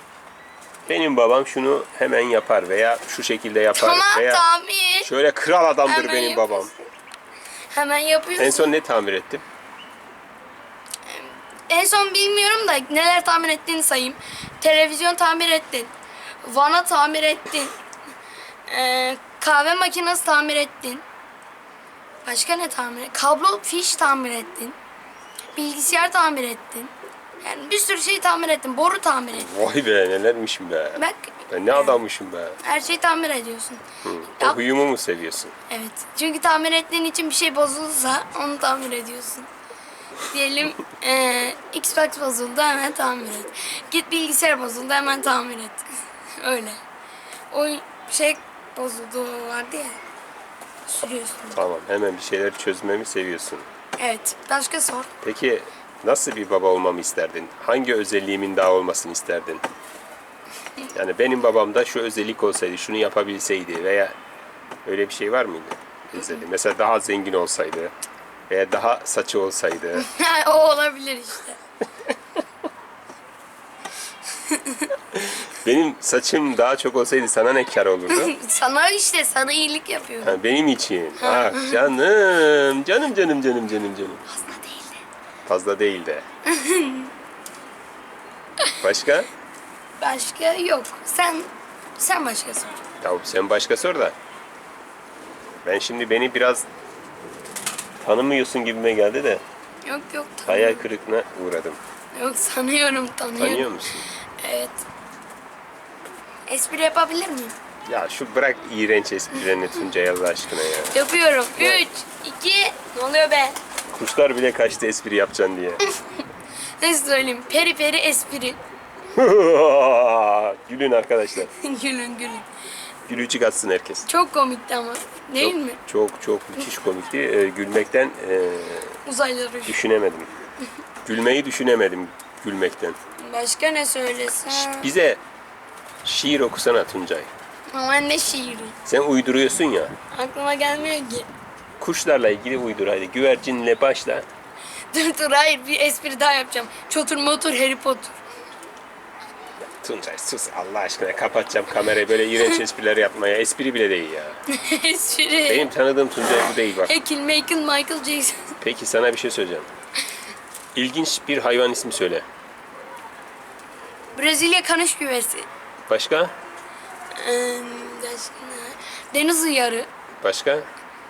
benim babam şunu hemen yapar veya şu şekilde yapar Tamam veya tamir. şöyle kral adamdır Hemen benim babam. yapıyorsun. Hemen yapıyorsun. En son ne tamir ettim? En son bilmiyorum da neler tamir ettiğini sayayım. Televizyon tamir ettin. Vana tamir ettin. Ee, kahve makinesi tamir ettin. Başka ne tamir ettin? Kablo fiş tamir ettin. Bilgisayar tamir ettin. Yani bir sürü şey tamir ettin. Boru tamir ettin. Vay be nelermişim be. Bak Ben ne adammışım be. her şeyi tamir ediyorsun. O Yap- huyumu mu seviyorsun? Evet. Çünkü tamir ettiğin için bir şey bozulursa onu tamir ediyorsun. Diyelim eee Xbox bozuldu hemen tamir et. Git bilgisayar bozuldu hemen tamir et. Öyle. O şey bozuldu vardı ya. Sürüyorsun. Tamam hemen bir şeyler çözmemi seviyorsun. Evet. Başka sor. Peki nasıl bir baba olmamı isterdin? Hangi özelliğimin daha olmasını isterdin? Yani benim babamda şu özellik olsaydı, şunu yapabilseydi veya öyle bir şey var mıydı? İzledim. Mesela daha zengin olsaydı veya daha saçı olsaydı. o olabilir işte. Benim saçım daha çok olsaydı sana ne kar olurdu? sana işte sana iyilik yapıyorum. Ha, benim için. Ah canım, canım canım canım canım canım. Aslında değildi. Fazla değil de. Başka? Başka yok. Sen sen başka sor. Tamam sen başka sor da. Ben şimdi beni biraz tanımıyorsun gibime geldi de Yok yok hayal tanıyorum. kırıklığına uğradım. Yok sanıyorum tanıyorum. Tanıyor musun? Evet. Espri yapabilir miyim? Ya şu bırak iğrenç esprilerini Tuncay Allah aşkına ya. Yapıyorum. 3, 2, ne oluyor be? Kuşlar bile kaçtı espri yapacaksın diye. Ne söyleyeyim? Peri peri espri. Gülün arkadaşlar. gülün gülün. Gülücük atsın herkes. Çok komikti ama. Değil çok, mi? Çok çok müthiş komikti. Ee, gülmekten e, Uzaylıları. düşünemedim. Gülmeyi düşünemedim gülmekten. Başka ne söylesem? Bize şiir okusana Tuncay. Ama ne şiiri? Sen uyduruyorsun ya. Aklıma gelmiyor ki. Kuşlarla ilgili uydur hadi. Güvercinle başla. Dur dur hayır bir espri daha yapacağım. Çotur motor Harry Potter. Tuncay sus Allah aşkına kapatacağım kamerayı böyle iğrenç espriler yapmaya. Espri bile değil ya. espri. Benim tanıdığım Tuncay bu değil bak. Ekil Michael Michael Jackson. Peki sana bir şey söyleyeceğim. İlginç bir hayvan ismi söyle. Brezilya kanış güvesi. Başka? Ee, başka ne? Deniz uyarı. Başka?